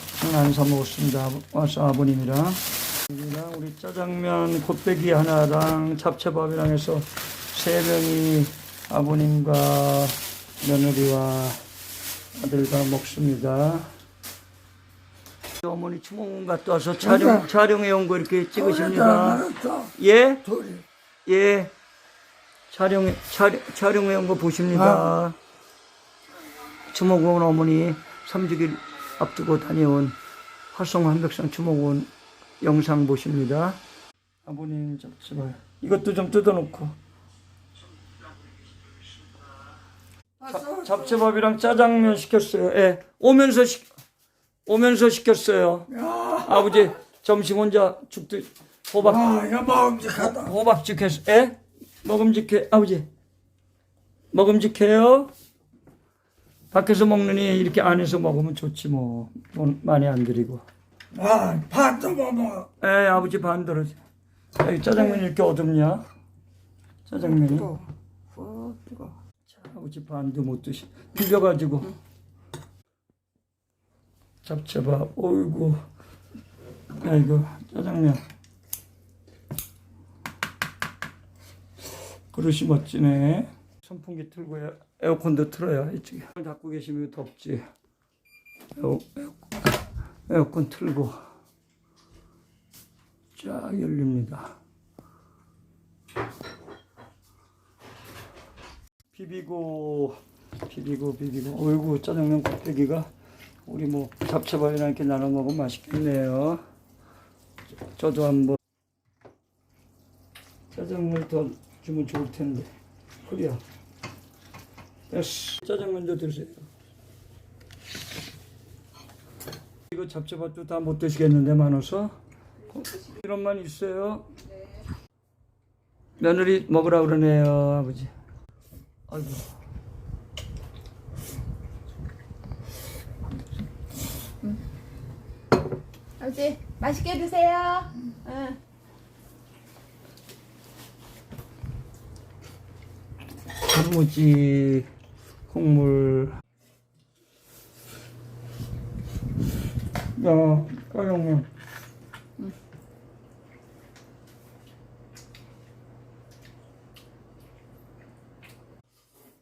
안사 먹었습니다. 와서 아버님이랑. 우리 짜장면 곱빼기 하나랑 잡채밥이랑 해서 세 명이 아버님과 며느리와 아들과 먹습니다. 어머니 추모공 갔다 와서 촬영, 촬영해 온 거 이렇게 찍으십니다. 알았어. 예? 예. 촬영, 촬영, 촬영해 온 거 보십니다. 추 모공원 어머니 3주길 앞두고 다녀온 활성 한백상 추모공원 영상 보십니다. 아버님 잡채밥. 이것도 좀 뜯어놓고. 자- 잡채밥이랑 짜장면 시켰어요. 예. 오면서 시, 오면서 시켰어요. 야, 아버지 점심 혼자 죽도 호박 아, 이거 먹음직하다. 호박죽해서 에? 먹음직해 아버지 먹음직해요? 밖에서 먹느니 이렇게 안에서 먹으면 좋지 뭐. 돈 많이 안 들이고. 아, 밥도 못 먹어. 에 아버지 반대로 여기 짜장면이 이렇게 어둡냐? 짜장면이? 뜨거. 어, 뜨거. 자, 아버지 반도 못 드시 비벼가지고. 잡채밥 어이구. 아이고 짜장면. 그릇이 멋지네 선풍기 틀고 에- 에어컨도 틀어야 이쪽에. 닫고 계시면 덥지. 에어, 에어컨, 에어 컨 틀고 쫙 열립니다. 비비고 비비고 비비고. 어이구 짜장면 곱빼기가 우리 뭐 잡채밥이랑 이렇게 나눠 먹으면 맛있겠네요. 저- 저도 한번 짜장면 더 주면 좋을 텐데. 그래야 됐어 짜장면도 드세요. 이거 잡채밥도 다 못 드시겠는데 많아서 이런만 있어요? 며느리 먹으라 그러네요 아버지. 아이고. 아버지 맛있게 드세요. 응. 단무지 콩물. 야 짜장면